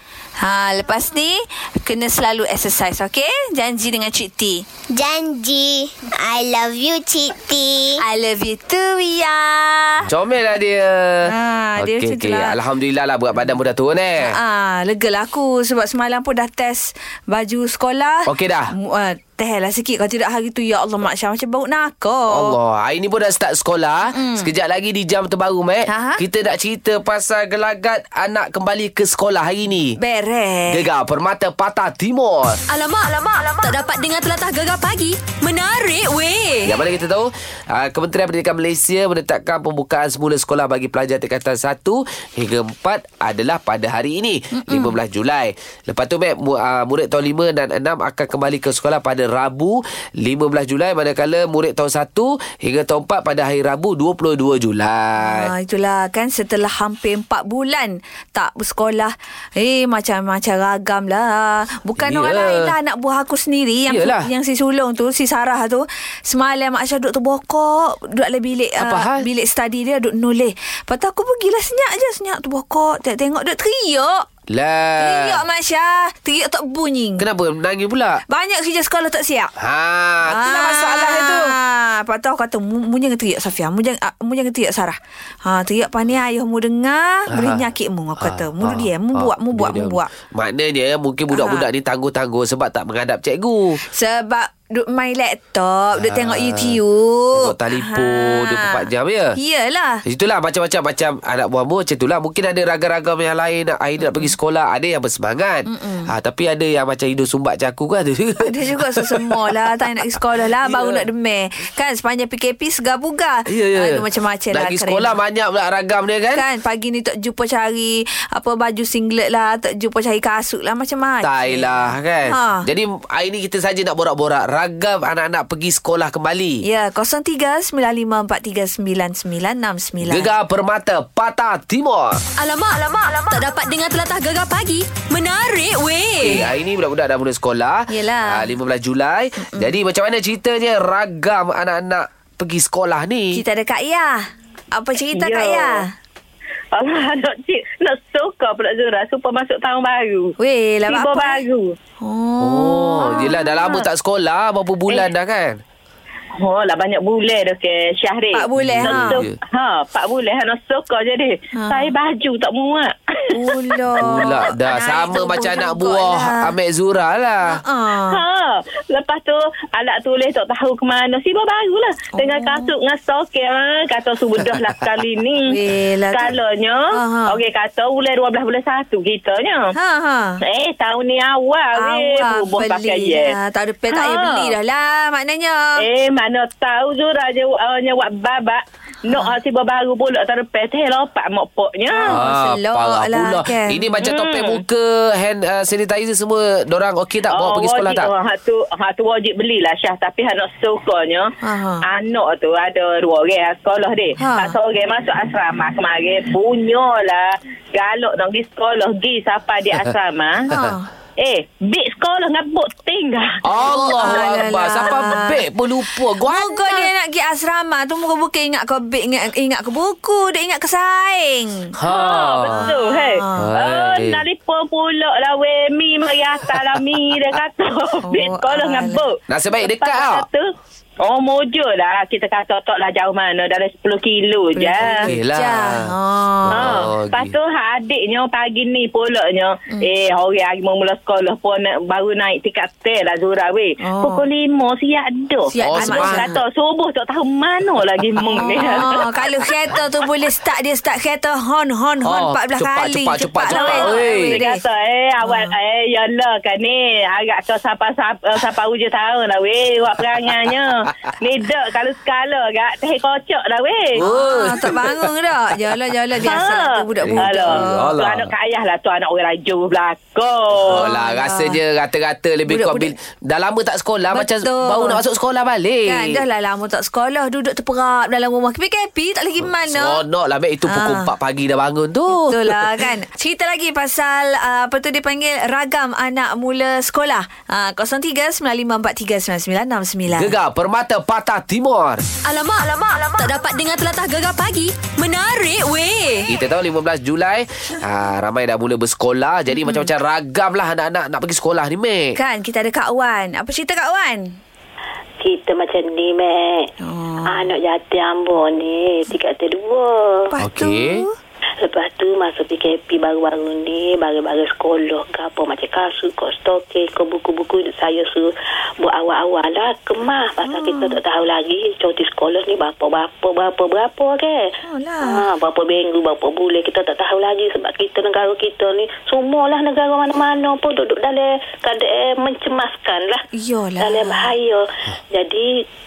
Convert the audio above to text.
Ha, lepas ni kena selalu exercise, okey? Janji dengan Cik T. Janji. I love you, Cik T. I love you too, Wia. Comel lah dia. Ah, dia macam tu lah. Alhamdulillah lah berat badan pun dah turun eh. Ah, lega lah aku sebab semalam pun dah test baju sekolah. Okey dah. M- Uh, teh lah sikit kalau tidak hari tu ya Allah Mak Syah macam bau nakal. Allah, hari ni pun dah start sekolah. Hmm. Mm. Sekejap lagi di jam terbaru, Mat. Aha. Kita nak cerita pasal gelagat anak kembali ke sekolah hari ni. Beres. Gegar Permata Patah Timur. Alamak, alamak, alamak. Tak dapat dengar telatah gegar pagi. Menarik weh. Ya. Yang mana Ya, kita tahu ah, Kementerian Pendidikan Malaysia menetapkan pembukaan semula sekolah bagi pelajar tingkatan 1 hingga 4 adalah pada hari ini 15 Julai. Lepas tu Mek, mu- ah, murid tahun 5 dan 6 akan kembali ke sekolah pada Rabu 15 Julai manakala murid tahun 1 hingga tahun 4 pada hari Rabu 22 Julai. Ah, itulah kan setelah hampir 4 bulan tak bersekolah. Eh macam-macam ragam lah. Bukan Ya. yeah. orang lain lah anak buah aku sendiri yang Yalah. yang si sulung tu, si Sarah tu. Semalam Mak Syah duduk terbokok, duduk dalam bilik ah, Apa hal? bilik study dia duduk nulis. Lepas tu aku pergilah senyap je, senyap terbokok, tak tengok duduk teriak. Teriak Lah. Mak Syah, teriak tak bunyi. Kenapa nangis pula? Banyak kerja sekolah tak siap. Ha, itulah masalah Ah, itu. Lepas tu aku kata mu, mu jangan teriak Safia Mu jangan, ah, mu jangan teriak Sarah ha, Teriak pandai ayah mu dengar Ah. Boleh nyakit mu Aku kata Mu Ah, duduk dia Mu ah, buat Mu dia- buat Mu dia- buat Ha. Maknanya mungkin budak-budak ni tangguh-tangguh sebab tak menghadap cikgu. Sebab Duk main laptop Duk Ah. tengok YouTube Ah. Tengok telefon, 24 jam, ya? Iyalah Itulah macam-macam macam anak buahmu macam itulah mungkin ada ragam-ragam yang lain nak hari ni nak pergi sekolah ada yang bersemangat ha, tapi ada yang macam hidung sumbat macam aku kan ada juga ada juga sesama lah Tak nak pergi sekolah lah Baru Ya. nak demel Kan sepanjang PKP Segar-bugar ya ya Aduh, Macam-macam lah nak pergi keren. sekolah banyak pula ragam dia kan, Kan pagi ni tak jumpa cari Apa baju singlet lah Tak jumpa cari kasut lah Macam-macam Tai lah kan Ha. Jadi hari ni kita saja nak borak-borak Ragam anak-anak pergi sekolah kembali Ya, 0395439969. Gegar Permata Patah Timur Alamak, alamak, alamak. Tak dapat dengar telatah gegar pagi. Menarik Eh, weh. hari ni budak-budak dah mula sekolah. Yelah. Ah, 15 Julai. Mm-mm. Jadi macam mana ceritanya ragam anak-anak pergi sekolah ni? Kita ada Kak Yah. Apa cerita Ya. Kak Yah? Alah, nak cik, nak suka pula Zura. Supaya masuk tahun baru. Weh, lah Tiba apa? baru. Oh, yelah dah lama tak sekolah, berapa bulan eh. dah kan? Oh, lah banyak bulan dah ke Syahri. Empat bulan, Nak ha. su- Ha, empat bulan. Ha, nak suka je dia. Ha. Saya baju tak muat. Pula. Pula Anak dah sama itu macam anak sangkut buah lah. lah. Amek Zura lah. Ah. Ha, lepas tu anak tulis tak tahu ke mana. Siba barulah. Dengan Oh. kasut dengan soket. Ha, kata sudah lah kali ni. Weh, lah tu. Kalanya, Ha, ha. okey kata bulan 12 bulan 1 kitanya. Ha ha. Eh, tahun ni awal. weh, berubah Awak beli pakaian. lah. Tak ada pay tak payah Ha. beli dah lah maknanya. Eh, mana tahu Zura je uh, nyawak babak. Nak ha. tiba baru pula terlepas teh lopak mak poknya. Ah, selok parah lah, pula. kan? Ini macam Hmm. topeng muka, hand uh, sanitizer semua. Dorang okey tak bawa pergi sekolah wajib, tak? Oh, hak tu, hak tu wajib belilah Syah. Tapi hak nak sukanya, Aha. anak tu ada dua orang sekolah dia. Ha. Ha. Satu orang masuk asrama kemarin. Punyalah. Galak nak pergi sekolah. Pergi siapa di asrama. Ha. Eh, big sekolah ngabuk tinggal. Allah Alah. Akbar. Siapa bebek pun lupa. Muka Guana. dia nak pergi asrama tu muka buka ingat ke beg ingat, ingat ke buku dia ingat ke saing. Ha. Oh, betul hei. Ah. Oh, Hai. telefon pula lah weh mi mari atas lah mi dia kata. Bik sekolah dengan alah. bok. Nasib baik Lepas dekat tak? kata, Oh mojo lah Kita kata tak lah jauh mana Dalam 10 kilo je Okey lah. Ha. Ha, Oh, lepas okey. tu hak adiknya pagi ni pulaknya mm. eh hari hari mau mula sekolah pun nak, baru naik tiket tel lah Zura weh. Oh. Oh. Pukul 5 siap dah. Siap dah, Anak Mak. kata subuh tak tahu mana lagi mung ni. Oh, kalau kereta tu boleh start dia start kereta hon hon hon Oh, 14 cepat, kali. cepat, cepat, lah, cepat. weh. Weh. Dia Weh. kata eh awak ha. eh yalah kan ni agak kau sampai sampai hujung tahun lah weh awak perangannya. ni dak kalau skala gak teh kocok lah weh. Ah, tak bangun tak? Jalan jalan biasa Ha. lah tu budak-budak. Alah, Alah. tu anak kat ayah lah tu anak orang laju belakang. Oh lah rasanya rata-rata lebih kurang Budak-budak- bil, dah lama tak sekolah macam Betul. baru nak masuk sekolah balik. Kan dah lah lama tak sekolah duduk terperap dalam rumah PKP tak Oh, lagi mana. Seronok lah Mek Itu pukul Ah. 4 pagi dah bangun tu Betul lah kan Cerita lagi pasal uh, Apa tu dia panggil Ah, Ragam anak mula sekolah uh, 03 95439969 Gegar Permata Permata Patah Timur. Alamak, alamak, alamak. Tak dapat dengar telatah gegar pagi. Menarik weh. Kita tahu 15 Julai ha, Ramai dah mula bersekolah Jadi macam-macam ragam lah Anak-anak nak pergi sekolah ni Mek Kan kita ada Kak Wan. Apa cerita Kak Wan? Cerita macam ni, Mak. Oh. Oh. Anak yatim ambon ni, tiga atau dua. Lepas Okey. tu Lepas tu masuk PKP baru-baru ni, baru-baru sekolah ke apa, macam kasut, kot stokin, kot buku-buku saya suruh buat awal-awal lah, kemah. Pasal hmm. kita tak tahu lagi, cuti sekolah ni berapa, berapa, berapa, berapa ke. Oh lah. Ha, berapa minggu, berapa bulan, kita tak tahu lagi sebab kita negara kita ni, semualah negara mana-mana pun duduk dalam keadaan mencemaskan lah. Iyalah. Dalam bahaya. Jadi